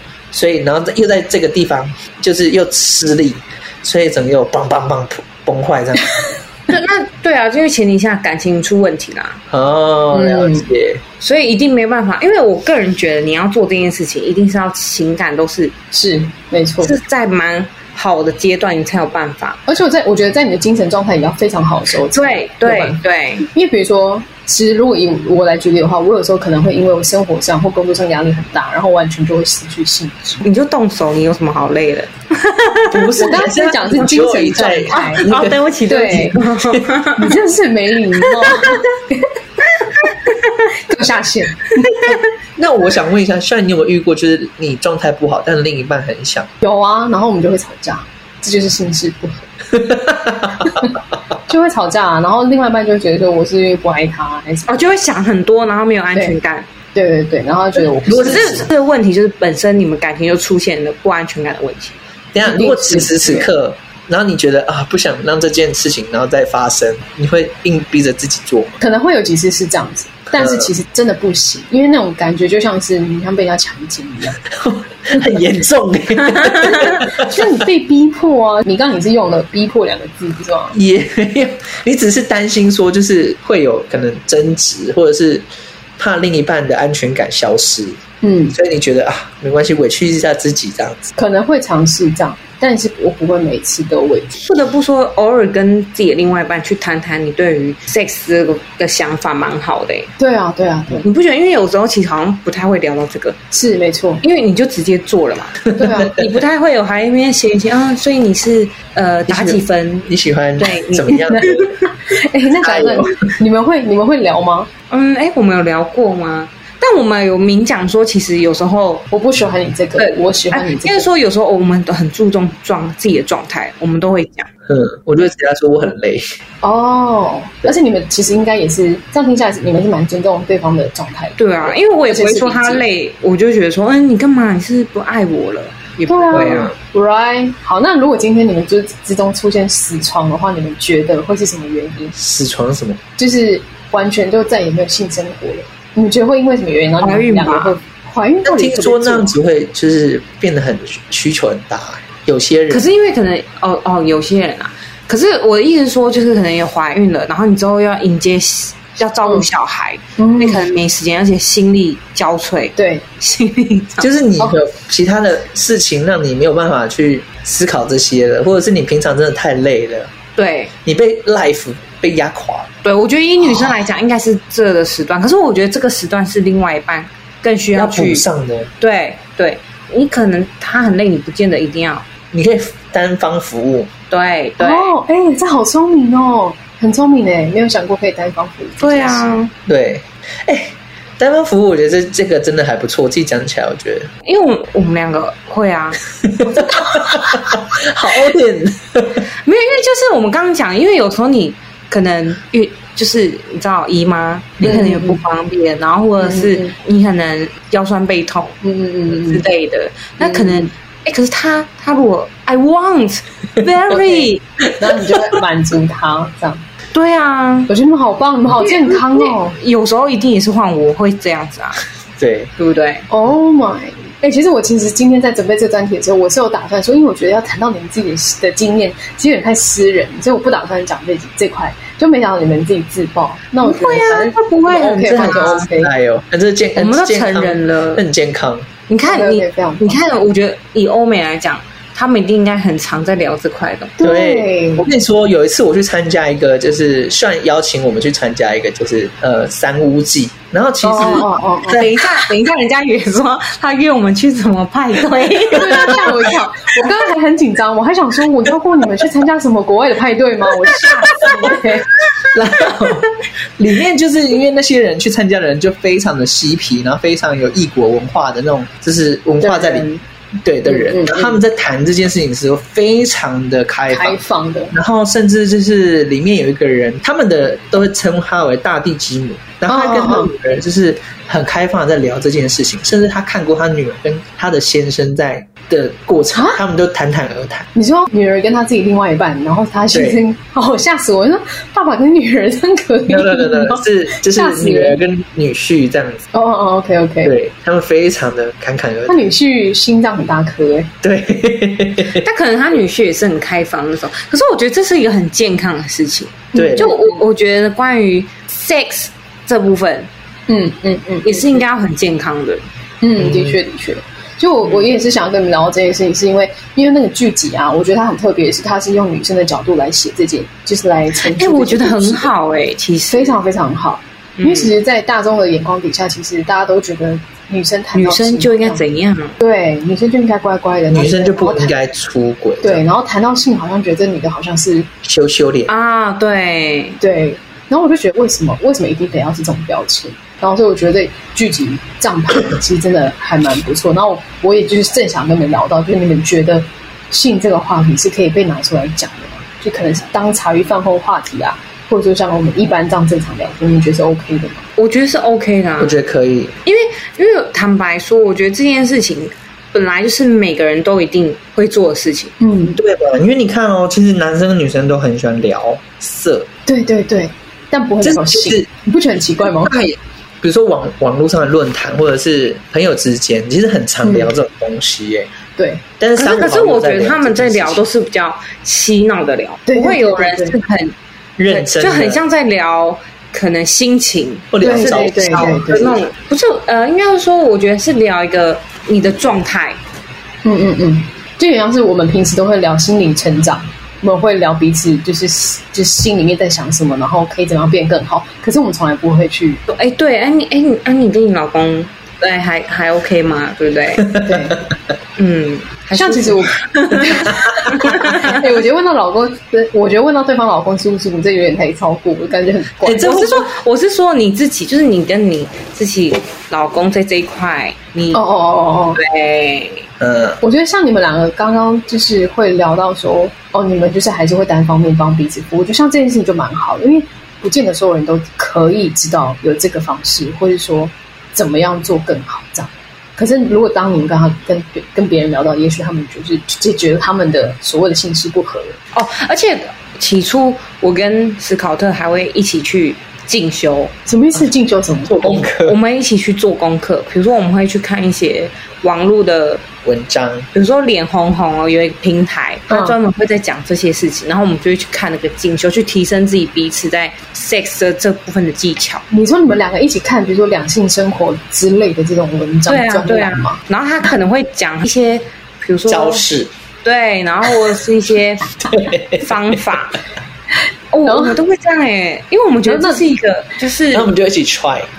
所以然后又在这个地方就是又吃力，所以整个又邦邦邦崩坏这 样。对，那对啊，因为前提下感情出问题啦，哦，了解，所以一定没办法。因为我个人觉得，你要做这件事情，一定是要情感都是是，没错。是在蛮好的阶段，你才有办法。而且我在我觉得在你的精神状态也要非常好的时候，对对对，因为比如说，其实如果以我来举例的话，我有时候可能会因为我生活上或工作上压力很大，然后完全就会失去兴 致。你就动手，你有什么好累的？不是嗯我刚刚是讲的是精神状态你哦，对不起，对对 不起，你真的是没礼貌，给我下线。 那我想问一下，像你有没有遇过，就是你状态不好，但另一半很想？ 有啊，然后我们就会吵架，这就是心智不合，就会吵架、然后另外一半就会觉得说我是因为不爱他还是什么哦，就会想很多，然后没有安全感。对对对，然后他觉得我不如果是是这个问题，就是本身你们感情就出现了不安全感的问题。等 一下，如果此时此刻，然后你觉得啊不想让这件事情然后再发生，你会硬逼着自己做吗？可能会有几次是这样子，但呃是其实真的不行，因为那种感觉就像是你像被人家强奸一样，很严 重 欸就是你被逼迫啊。你刚刚你是用了“逼迫”两个字，不是吗？也没有，你只是担心说就是会有可能争执，或者是怕另一半的安全感消失，嗯，所以你觉得啊没关系，委屈一下自己这样子。可能会尝试这样，但是我不会每次都委屈。不得不说，偶尔跟自己的另外一半去谈谈你对于 sex 这个的想法，蛮好的欸、对啊，对啊，对，你不觉得？因为有时候其实好像不太会聊到这个，是没错，因为你就直接做 了嘛，对啊，你不太会有还一边嫌弃啊，所以你是呃打几分？你喜欢对 你怎么样的？嗯哎、那敢问哎你们会你们会聊吗？嗯，哎，我们有聊过吗？但我们有明讲说，其实有时候我不喜欢你这个，我喜欢你哎应这该个。说有时候我们都很注重状自己的状态，我们都会讲。嗯，我就会直接说我很累。哦，而且你们其实应该也是这样听下来，你们是蛮尊重对方的状态的。对啊，因为我也不会说他而且是理累，我就觉得说，嗯，你干嘛？你是不爱我了？也不会对啊啊。，right。好，那如果今天你们就是之中出现死床的话，你们觉得会是什么原因？死床是什么？就是完全就再也没有性生活了，你们觉得会因为什么原因？然后你怀们孕吧两个会怀孕？但听说那样子，子会就是变得很需需求很大、有些人可是因为可能哦哦，有些人啊，可是我的意思说，就是可能也怀孕了，然后你之后要迎接要照顾小孩，嗯你可能没时间，而且心力交瘁，对，心力交就是你哦有其他的事情让你没有办法去思考这些了，或者是你平常真的太累了，对。你被 life 被压垮了。对，我觉得以女生来讲，应该是这个时段。可是我觉得这个时段是另外一半更需要补去。上的，对对，你可能他很累，你不见得一定要。你可以单方服务，对对、哦，哎、这好聪明哦，很聪明哎，没有想过可以单方服务。对，啊，对，哎，单方服务，我觉得这这个真的还不错。我自己讲起来，我觉得因为我们我们两个会啊， 好 open，没有，因为就是我们刚刚讲，因为有时候你可能遇就是你知道姨妈，你可能也不方便，然后或者是你可能腰酸背痛嗯嗯之嗯嗯，类的，那可能哎、可是他他如果 I want very，然后你就会满足他这样。 对啊，我觉得你们好棒，你们好健康哦。有时候一定也是换我会这样子啊，对，对不对？ Oh my！哎、其实我其实今天在准备这个专题的时候，我是有打算说，因为我觉得要谈到你们自己的的经验，其实有点太私人，所以我不打算讲这这块，就没想到你们自己自爆。那我觉得不会啊反正会不会很 OK，正反正常 OK。哎呦，那这健，我们都健康成人了很健康，你看你 OK，OK，非常棒你看，我觉得以欧美来讲，他们一定应该很常在聊这块的。对，我跟你说，有一次我去参加一个，就是算邀请我们去参加一个，就是呃三屋记，然后其实哦哦哦，等一下，等一下，人家也说他约我们去什么派对， 对啊，吓我一跳！我刚刚还很紧张，我还想说，我邀过你们去参加什么国外的派对吗？我吓死了！然后 里面就是因为那些人去参加的人就非常的嬉皮，然后非常有异国文化的那种，就是文化在里面对的人嗯嗯，然后他们在谈这件事情的时候非常的开开放。放的，然后甚至就是里面有一个人，他们的都会称他为大地之母。然后他跟他哦哦哦女儿就是很开放的在聊这件事情，甚至他看过他女儿跟他的先生在的过程啊，他们都侃侃而 谈。你说女儿跟她自己另外一半，然后她先生，哦，吓死我！我说爸爸跟女儿真可哦以对对对对，吗是就是吓死女人儿跟女婿这样子，哦哦哦，OK OK。对他们非常的侃侃而他谈。女婿心脏很大颗哎，对，但可能他女婿也是很开放那种。可是我觉得这是一个很健康的事情。对就我我觉得关于 sex 这部分嗯嗯嗯也是应该要很健康的。嗯，的确的确。就嗯我我也是想跟你们聊到这件事情，是因为因为那个剧集啊，我觉得它很特别，是它是用女生的角度来写这件，就是来陈述。哎、我觉得很，好哎、其实非常非常好。嗯因为其实，在大众的眼光底下，其实大家都觉得女生谈女到生性就应该好像怎样？啊对，女生就应该乖乖的，女生就不然后应谈该出轨。对，，然后谈到性，好像觉得这女的好像是羞羞脸。啊，对，对，然后我就觉得为什么为什么一定得要是这种标签？然后所以我觉得剧集帐篷其实真的还蛮不错。然后我也就是正想跟你们聊到，就是你们觉得性这个话题是可以被拿出来讲的吗？就可能是当茶余饭后话题啊，或或者说像我们一般这样正常聊天，你觉得是 OK 的吗？我觉得是 OK 的、啊，我觉得可以。因为因为坦白说，我觉得这件事情本来就是每个人都一定会做的事情。嗯，对吧？因为你看哦，其实男生跟女生都很喜欢聊色，对对对，但不会这那种其性实，你不觉得很奇怪吗？那也比如说网网络上的论坛，或者是朋友之间，其实很常聊这种东西耶。对但是可是三五可是好友我觉得他们这件在事聊情都是比较嬉闹的聊，对不会有人对是对很认真的，就很像在聊可能心情。或聊对早对对教的那种不是呃，应该是说，我觉得是聊一个你的状态，嗯嗯嗯，就有像是我们平时都会聊心理成长，我们会聊彼此就是就是心里面在想什么，然后可以怎么样变更好。可是我们从来不会 去说哎、对，哎、你哎、你哎、你跟你老公对还还 OK 吗？对不对？ 对，嗯，还是像其实我，哎、我觉得问到老公，呃我觉得问到对方老公舒不舒服，这有点太超过，我感觉很怪。哎这我是说我是说你自己，就是你跟你自己老公在这一块，你哦哦哦哦哦，对嗯，我觉得像你们两个刚刚就是会聊到说，哦，你们就是还是会单方面帮彼此服务，我觉得像这件事情就蛮好的，因为不见得所有人都可以知道有这个方式，或是说怎么样做更好这样。可是如果当你们跟他跟别跟别人聊到，也许他们就是就觉得他们的所谓的性事不合了。哦，而且起初我跟史考特还会一起去进修，什么意啊思？进修什么？做功课我们一起去做功课，比如说我们会去看一些网络的文章，比如说脸红红哦，有一个平台，它嗯专门会在讲这些事情，然后我们就会去看那个进修，去提升自己彼此在 sex 的这部分的技巧。你说你们两个一起看，比如说两性生活之类的这种文章对啊，专对啊栏吗？。然后他可能会讲一些，比如说招，式，对，然后或者是一 些方法。哦，然后我们都会这样哎、因为我们觉得然这后那是一个，就是然后我们就一起 try，